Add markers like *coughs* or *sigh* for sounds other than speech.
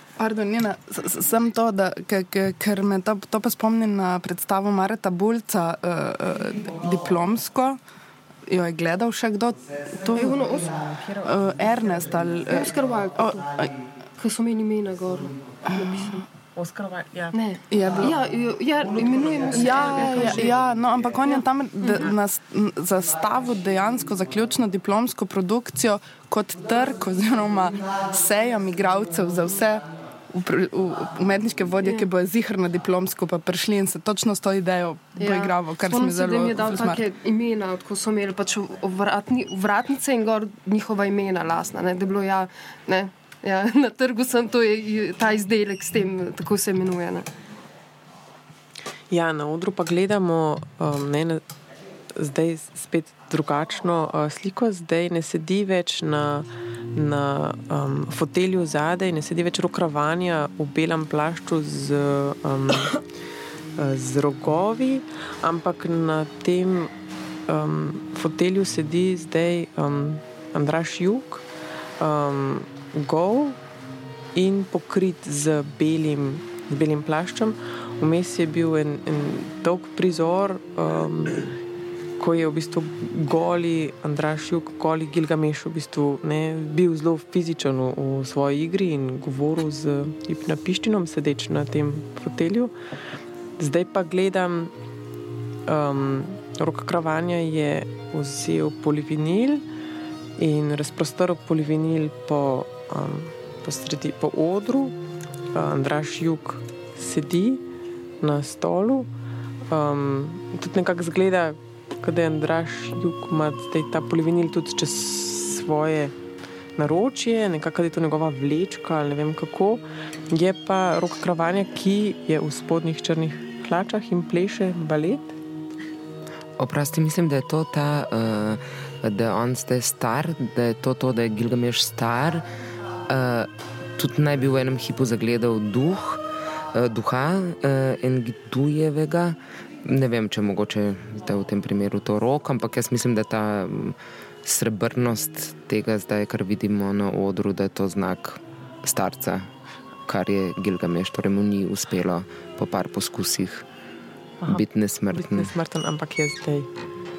Pardon, Nina, sem to, da, ker me to, to pa spomni na predstavo Mareta Bulca, uh, uh, diplomsko. Jo je gledal še kdo? To je uh, Ernest ali. Oskar Wilde. Ki so meni imena gor. Oskarova, ja. Ne, ja, ja, ja, imenujemo se. Ja, ja, ja, no, ampak on je tam zastavil dejansko zaključno diplomsko produkcijo kot trg oziroma sejo migravcev za vse umetniške vodje, ki bojo zihrno diplomsko pa prišli in se točno s to idejo poigravo, kar se mi zelo zdi. Mi je dal take imena, ko so imeli pač vratni, vratnice in gor njihova imena lasna, ne, da je bilo ja, ne, Ja, *laughs* na trgu sem to je, ta izdelek, s tem, tako se imenuje. Ne. Ja, na odru pa gledamo um, ne, zdaj spet drugačno uh, sliko. Zdaj ne sedi več na, na um, fotelju zadaj, ne sedi več rokravanja v belem plašču z, um, *coughs* z rogovi, ampak na tem um, fotelju sedi zdaj um, Andraš Juk. Um, gol in pokrit z belim, z belim plaščem. Vmes je bil en, en dolg prizor, um, ko je v bistvu goli Andraš Juk, goli Gilgameš, v bistvu, ne, bil zelo fizičen v, v svoji igri in govoril z Ipna Pištinom, sedeč na tem fotelju. Zdaj pa gledam, um, roka kravanja je vzel polivinil in razprostrl polivinil po um, po, sredi, po odru, uh, Andraš Jug sedi na stolu. Um, tudi nekako zgleda, da je Andraš Jug ima ta polivinil tudi čez svoje naročje, nekako je to njegova vlečka ali ne vem kako. Je pa rok kravanja, ki je v spodnjih črnih hlačah in pleše balet. Oprosti, mislim, da je to ta, uh, da je on zdaj star, da je to, to da je Gilgameš star. Uh, tudi naj bi v enem hipu zagledal duh, uh, duha uh, Engitujevega. Ne vem, če mogoče v tem primeru to rok, ampak jaz mislim, da ta srebrnost tega zdaj, kar vidimo na odru, da je to znak starca, kar je Gilgameš, torej mu ni uspelo po par poskusih biti nesmrten. Biti nesmrten, ampak je zdaj